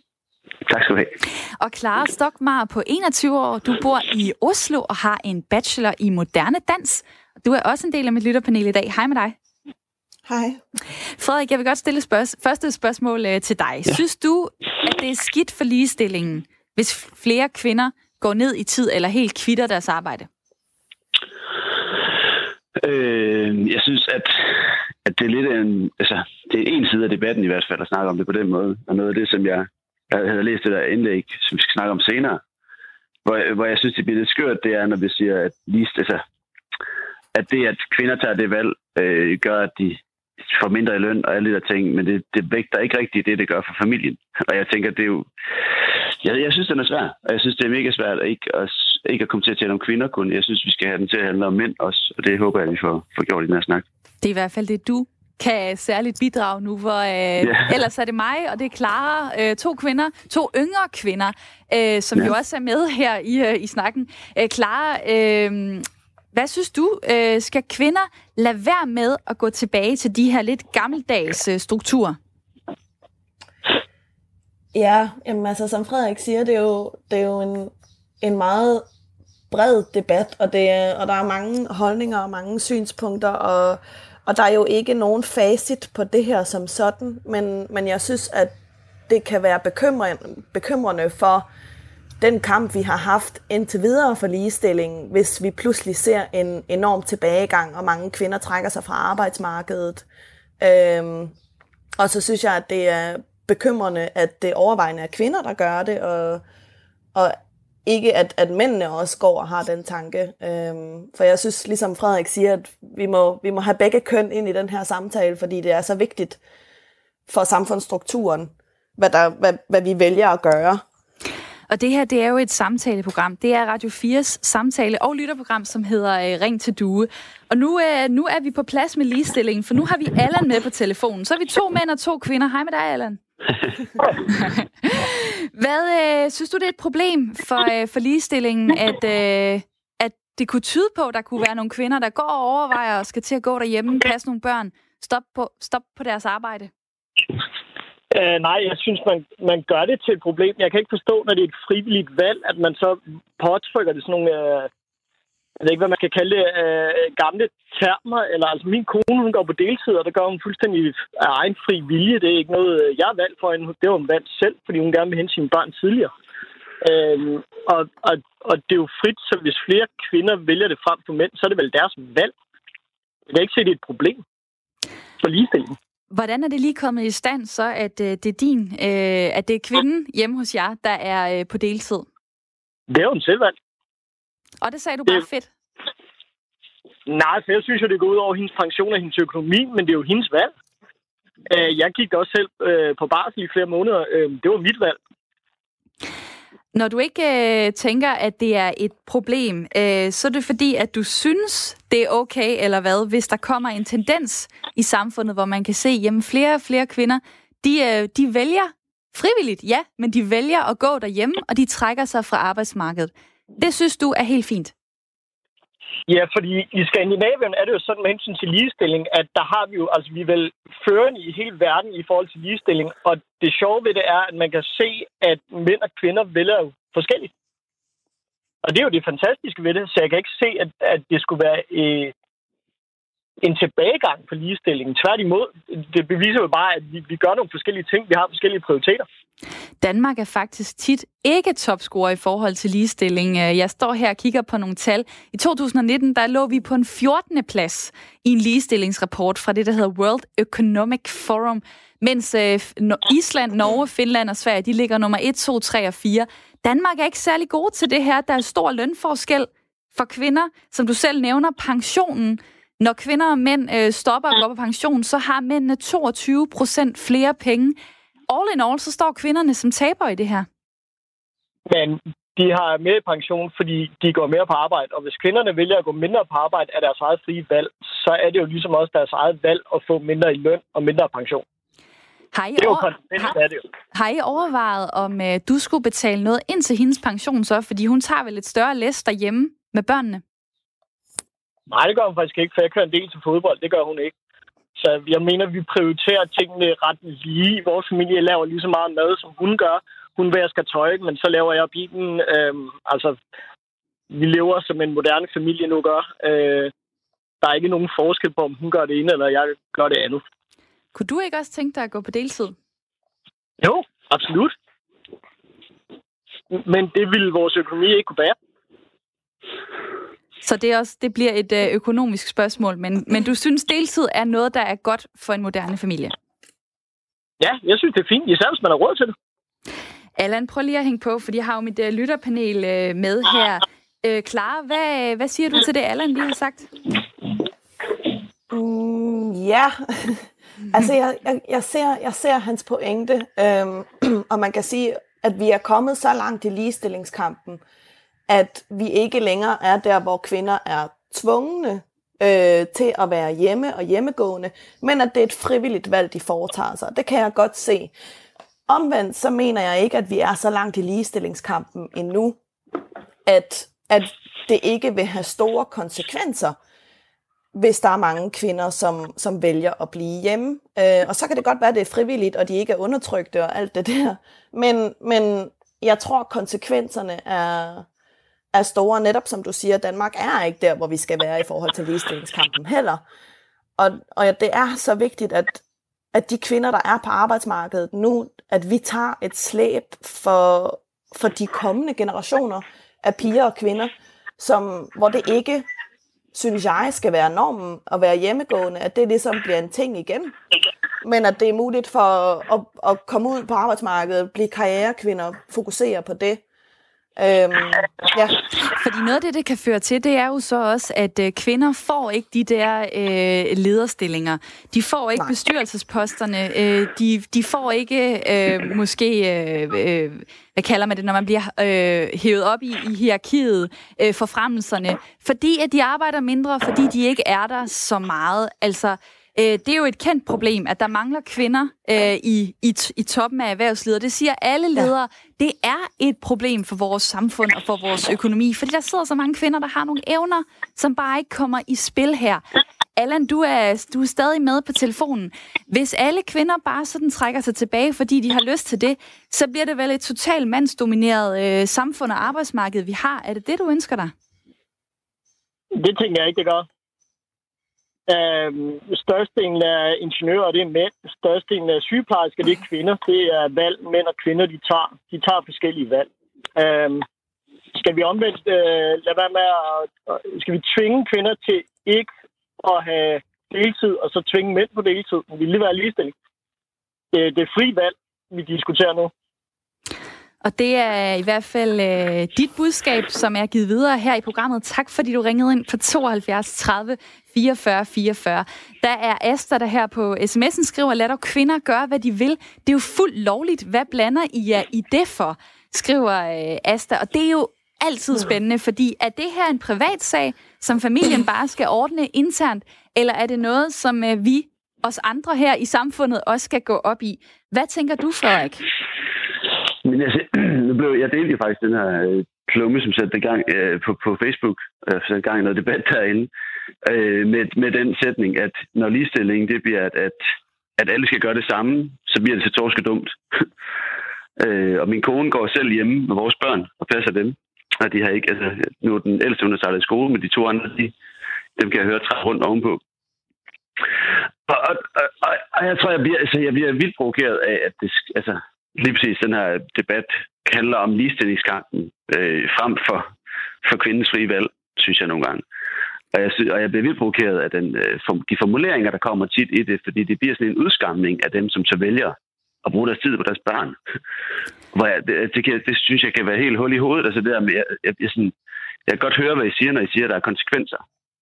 Tak skal du have. Og Clara Stokmar på 21 år, du bor i Oslo og har en bachelor i moderne dans. Du er også en del af mit lytterpanel i dag. Hej med dig. Hej. Frederik, jeg vil godt stille spørg- første spørgsmål øh, til dig. Ja. Synes du, at det er skidt for ligestillingen, hvis flere kvinder går ned i tid eller helt kvitter deres arbejde? Øh, jeg synes, at, at det er lidt en, altså, det er en side af debatten i hvert fald at snakke om det på den måde. Og noget af det, som jeg, jeg havde læst det der indlæg, som vi skal snakke om senere, hvor, hvor jeg synes, det bliver lidt skørt, det er, når vi siger, at, lige, altså, at det, at kvinder tager det valg, øh, gør, at de får mindre i løn og alle de der ting, men det, det vægter ikke rigtigt det, det gør for familien. Og jeg tænker, det er jo... Jeg, jeg synes, den er svær, og jeg synes, det er mega svært at ikke, at, ikke at komme til at tale om kvinder kun. Jeg synes, vi skal have den til at handle om mænd også, og det håber jeg, vi får, får gjort i den her snak. Det er i hvert fald det, du kan særligt bidrage nu, hvor øh, yeah. ellers er det mig, og det er Clara, øh, to kvinder, to yngre kvinder, øh, som yeah. jo også er med her i, øh, i snakken. Øh, Clara, øh, hvad synes du, øh, skal kvinder lade være med at gå tilbage til de her lidt gammeldags øh, strukturer? Ja, jamen altså som Frederik siger, det er jo, det er jo en, en meget bred debat, og, det, og der er mange holdninger og mange synspunkter, og, og der er jo ikke nogen facit på det her som sådan, men, men jeg synes, at det kan være bekymrende, bekymrende for den kamp, vi har haft indtil videre for ligestilling, hvis vi pludselig ser en enorm tilbagegang, og mange kvinder trækker sig fra arbejdsmarkedet. Øhm, og så synes jeg, at det er bekymrende, at det overvejende er kvinder, der gør det, og, og ikke at, at mændene også går og har den tanke. Øhm, for jeg synes, ligesom Frederik siger, at vi må, vi må have begge køn ind i den her samtale, fordi det er så vigtigt for samfundsstrukturen, hvad, der, hvad, hvad vi vælger at gøre. Og det her, det er jo et samtaleprogram. Det er Radio 4's samtale- og lytterprogram, som hedder øh, Ring til Due. Og nu, øh, nu er vi på plads med ligestillingen, for nu har vi Allan med på telefonen. Så er vi to mænd og to kvinder. Hej med dig, Allan. Hvad øh, synes du, det er et problem for, øh, for ligestillingen, at, øh, at det kunne tyde på, at der kunne være nogle kvinder, der går og overvejer og skal til at gå derhjemme, passe nogle børn, stop på, stop på deres arbejde? Uh, nej, jeg synes, man, man gør det til et problem. Jeg kan ikke forstå, når det er et frivilligt valg, at man så påtrykker det sådan nogle, uh, jeg ved ikke, hvad man kan kalde det, uh, gamle termer. Eller, altså, min kone, hun går på deltid, og det gør hun fuldstændig af egen fri vilje. Det er ikke noget, jeg har valgt for hende. Det var hun valgt selv, fordi hun gerne vil hente sine børn tidligere. Uh, og, og, og det er jo frit, så hvis flere kvinder vælger det frem for mænd, så er det vel deres valg. Jeg kan ikke se, at det er et problem for ligestillingen. Hvordan er det lige kommet i stand så, at øh, det er din, øh, at det er kvinden hjemme hos jer, der er øh, på deltid? Det er jo en selvvalg. Og det sagde du bare det... fedt. Nej, for jeg synes jo, det går ud over hendes pension og hendes økonomi, men det er jo hendes valg. Øh, jeg gik også selv øh, på barsel i flere måneder. Øh, det var mit valg. Når du ikke øh, tænker, at det er et problem, øh, så er det fordi, at du synes, det er okay, eller hvad, hvis der kommer en tendens i samfundet, hvor man kan se, at flere og flere kvinder, de, øh, de vælger frivilligt, ja, men de vælger at gå derhjemme, og de trækker sig fra arbejdsmarkedet. Det synes du er helt fint? Ja, fordi i Skandinavien er det jo sådan med hensyn til ligestilling, at der har vi jo, altså vi er vel førende i hele verden i forhold til ligestilling, og det sjove ved det er, at man kan se, at mænd og kvinder vælger jo forskelligt. Og det er jo det fantastiske ved det, så jeg kan ikke se, at, at det skulle være øh, en tilbagegang på ligestillingen. Tværtimod, det beviser jo bare, at vi, vi gør nogle forskellige ting. Vi har forskellige prioriteter. Danmark er faktisk tit ikke topscorer i forhold til ligestilling. Øh, jeg står her og kigger på nogle tal. I 2019 der lå vi på en 14. plads i en ligestillingsrapport fra det, der hedder World Economic Forum, mens øh, Island, Norge, Finland og Sverige de ligger nummer 1, 2, 3 og 4. Danmark er ikke særlig god til det her. Der er stor lønforskel for kvinder, som du selv nævner, pensionen. Når kvinder og mænd øh, stopper og går på pension, så har mændene 22 procent flere penge all in all, så står kvinderne som taber i det her. Men de har mere pension, fordi de går mere på arbejde. Og hvis kvinderne vælger at gå mindre på arbejde af deres eget frie valg, så er det jo ligesom også deres eget valg at få mindre i løn og mindre pension. Har I, er over... har... Har I overvejet, om uh, du skulle betale noget ind til hendes pension så? Fordi hun tager vel et større læs derhjemme med børnene? Nej, det gør hun faktisk ikke, for jeg kører en del til fodbold. Det gør hun ikke. Så jeg mener, vi prioriterer tingene ret lige. Vores familie laver lige så meget mad, som hun gør. Hun vasker tøj, men så laver jeg bilen. Øhm, altså, vi lever som en moderne familie nu gør. Øh, der er ikke nogen forskel på, om hun gør det ene, eller jeg gør det andet. Kunne du ikke også tænke dig at gå på deltid? Jo, absolut. Men det ville vores økonomi ikke kunne bære. Så det, er også, det bliver et øh, økonomisk spørgsmål, men, men du synes, deltid er noget, der er godt for en moderne familie? Ja, jeg synes, det er fint, især hvis man har råd til det. Allan, prøv lige at hænge på, for jeg har jo mit uh, lytterpanel uh, med her. Uh, Clara, hvad, hvad siger du til det, Allan lige har sagt? Mm, ja, altså jeg, jeg, jeg, ser, jeg ser hans pointe, øhm, og man kan sige, at vi er kommet så langt i ligestillingskampen, at vi ikke længere er der, hvor kvinder er tvungne øh, til at være hjemme og hjemmegående, men at det er et frivilligt valg, de foretager sig. Det kan jeg godt se. Omvendt så mener jeg ikke, at vi er så langt i ligestillingskampen endnu, at at det ikke vil have store konsekvenser, hvis der er mange kvinder, som, som vælger at blive hjemme. Øh, og så kan det godt være, at det er frivilligt, og de ikke er undertrykte og alt det der. Men, men jeg tror, konsekvenserne er, er store. Netop som du siger, Danmark er ikke der, hvor vi skal være i forhold til ligestillingskampen heller. Og, og det er så vigtigt, at, at de kvinder, der er på arbejdsmarkedet nu, at vi tager et slæb for, for de kommende generationer af piger og kvinder, som, hvor det ikke, synes jeg, skal være normen at være hjemmegående, at det ligesom bliver en ting igen. Men at det er muligt for at, at komme ud på arbejdsmarkedet, blive karrierekvinder, fokusere på det, Øhm, ja. Fordi noget af det, det kan føre til, det er jo så også, at øh, kvinder får ikke de der øh, lederstillinger. De får ikke Nej. bestyrelsesposterne. Øh, de, de får ikke øh, måske, øh, øh, hvad kalder man det, når man bliver øh, hævet op i, i hierarkiet, øh, forfremmelserne. Fordi at de arbejder mindre, fordi de ikke er der så meget. Altså, Øh, det er jo et kendt problem, at der mangler kvinder øh, i, i, i toppen af erhvervslivet. Det siger alle ledere. Ja. Det er et problem for vores samfund og for vores økonomi, fordi der sidder så mange kvinder, der har nogle evner, som bare ikke kommer i spil her. Allan, du er, du er stadig med på telefonen. Hvis alle kvinder bare sådan trækker sig tilbage, fordi de har lyst til det, så bliver det vel et totalt mandsdomineret øh, samfund og arbejdsmarked, vi har. Er det det, du ønsker dig? Det tænker jeg ikke, det gør. Øhm, størstedelen af ingeniører, det er mænd. Størstedelen af sygeplejersker, det er kvinder. Det er valg, mænd og kvinder, de tager. De tager forskellige valg. Øh, skal vi omvendt øh, lade være med at... Skal vi tvinge kvinder til ikke at have deltid, og så tvinge mænd på deltid? Vil det være ligestilling? Det, øh, det er fri valg, vi diskuterer nu. Og det er i hvert fald øh, dit budskab, som er givet videre her i programmet. Tak fordi du ringede ind på 72 30 44 44. Der er Asta, der her på sms'en skriver, lad dog kvinder gøre, hvad de vil. Det er jo fuldt lovligt. Hvad blander I jer i det for? Skriver øh, Asta. Og det er jo altid spændende, fordi er det her en privat sag, som familien bare skal ordne internt, eller er det noget, som øh, vi, os andre her i samfundet, også skal gå op i? Hvad tænker du, Frederik? Men jeg, nu blev, jeg delte jo faktisk den her øh, klumme, som satte i gang øh, på, på Facebook, øh, satte i gang noget debat derinde, øh, med, med den sætning, at når ligestilling det bliver, at, at, at alle skal gøre det samme, så bliver det så torske dumt. øh, og min kone går selv hjemme med vores børn og passer dem. Og de har ikke, altså, nu er den ældste, hun har startet i skole, men de to andre, de, dem kan jeg høre træt rundt ovenpå. Og, og, og, og, jeg tror, jeg bliver, altså, jeg bliver vildt provokeret af, at det, altså, lige præcis den her debat handler om ligestillingskampen øh, frem for, for kvindens frie valg, synes jeg nogle gange. Og jeg, og jeg bliver vildt provokeret af den, øh, de formuleringer, der kommer tit i det, fordi det bliver sådan en udskamning af dem, som så vælger at bruge deres tid på deres børn. Hvor jeg, det, det, kan, det synes jeg kan være helt hul i hovedet. Altså det der med, jeg, jeg, jeg, sådan, jeg kan godt høre, hvad I siger, når I siger, at der er konsekvenser